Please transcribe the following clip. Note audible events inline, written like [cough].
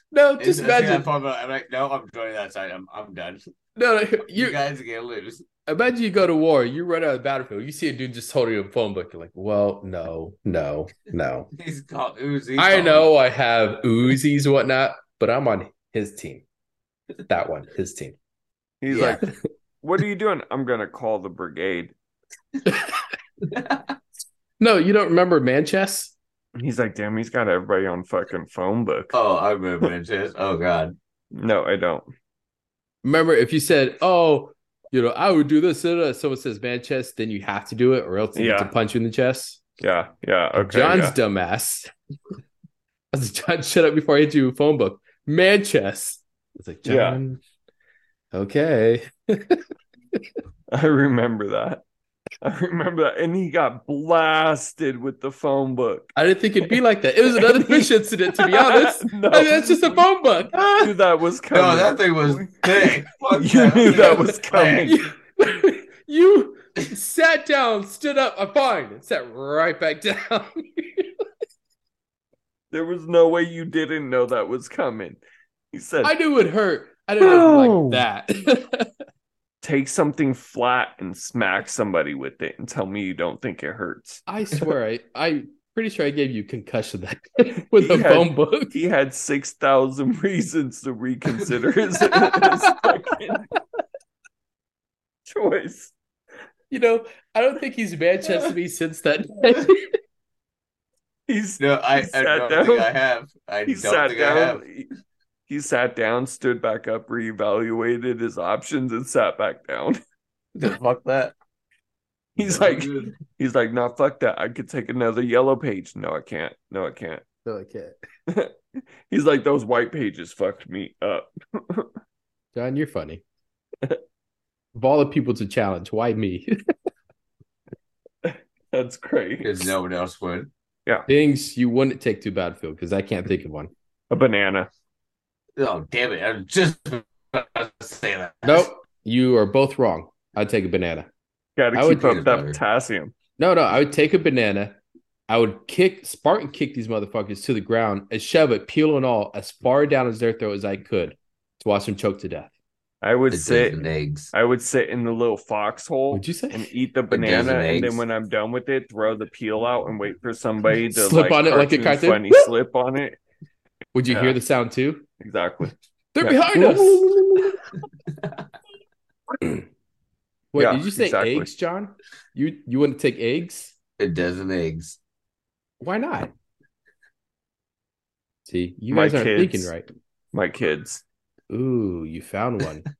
No, just As soon as I imagine. pop up, I'm like, no, I'm joining that side. I'm, I'm done. No, no, You, you, guys are gonna lose. Imagine you go to war, you run out of the battlefield, you see a dude just holding a phone book. You're like, well, no, no, no. He's called Uzi. I know I have Uzis and whatnot, but I'm on his team. That one, his team. He's Yeah. like, "What are you doing?" I'm gonna call the brigade. No, you don't remember Manchess? And He's like, "Damn, he's got everybody on fucking phone book." Oh, I [laughs] remember Manchester. Oh God. No, I don't. Remember if you said, oh, you know, I would do this. da, da, da. Someone says man chest, then you have to do it, or else they get to Yeah. punch you in the chest. Yeah, yeah, okay. John's yeah. dumbass. [laughs] I was like, John, shut up before I hit you with a phone book. Man chest. It's like, Yeah. John, okay. [laughs] I remember that. I remember that. And he got blasted with the phone book. I didn't think it'd be like that. It was [laughs] another fish incident, to be honest. no, I mean, that's just a phone [laughs] book. You knew that was coming. No, that thing was [laughs] thick. Fuck [laughs] You knew that [laughs] was coming. You, you sat down, stood up, I'm fine, and sat right back down. There was no way you didn't know that was coming. He said, I knew it hurt. I didn't know it was like that. [laughs] "Take something flat and smack somebody with it, and tell me you don't think it hurts." I swear, I, I'm pretty sure I gave you concussion that [laughs] with a Yeah. phone book. He had six thousand [laughs] reasons to reconsider his, his fucking choice. You know, I don't think he's [laughs] Manchester me since that day. He's No, I, He I sat don't down. think I have. I he don't sat think I have. down. He, he sat down, stood back up, reevaluated his options, and sat back down. Fuck that. He's like, he's like, nah, fuck that. I could take another yellow page. No, I can't. No, I can't. no, I can't. He's like, those white pages fucked me up. John, you're funny. of all the people to challenge, why me? [laughs] That's great. because no one else would. Things you wouldn't take to Battlefield because I can't think of one. A banana. Oh damn it! I was just about to say that. Nope, you are both wrong. I'd take a banana. Gotta I would keep up think that it's better. potassium. No, no, I would take a banana. I would kick Spartan kick these motherfuckers to the ground and shove it, peel and all, as far down as their throat as I could to watch them choke to death. I would A sit. dozen eggs. I would sit in the little foxhole Would you say? and eat the dozen banana, and eggs. then when I'm done with it, throw the peel out and wait for somebody to Slip on it like a cartoon. funny Whoop. slip on it. Would you hear Yeah. the sound too? Exactly. They're Yeah. behind [laughs] us. Wait, Yeah, did you say exactly. eggs, John? You you wouldn't take eggs? A dozen eggs. Why not? See, you My guys aren't kids. thinking right. My kids. Ooh, you found one.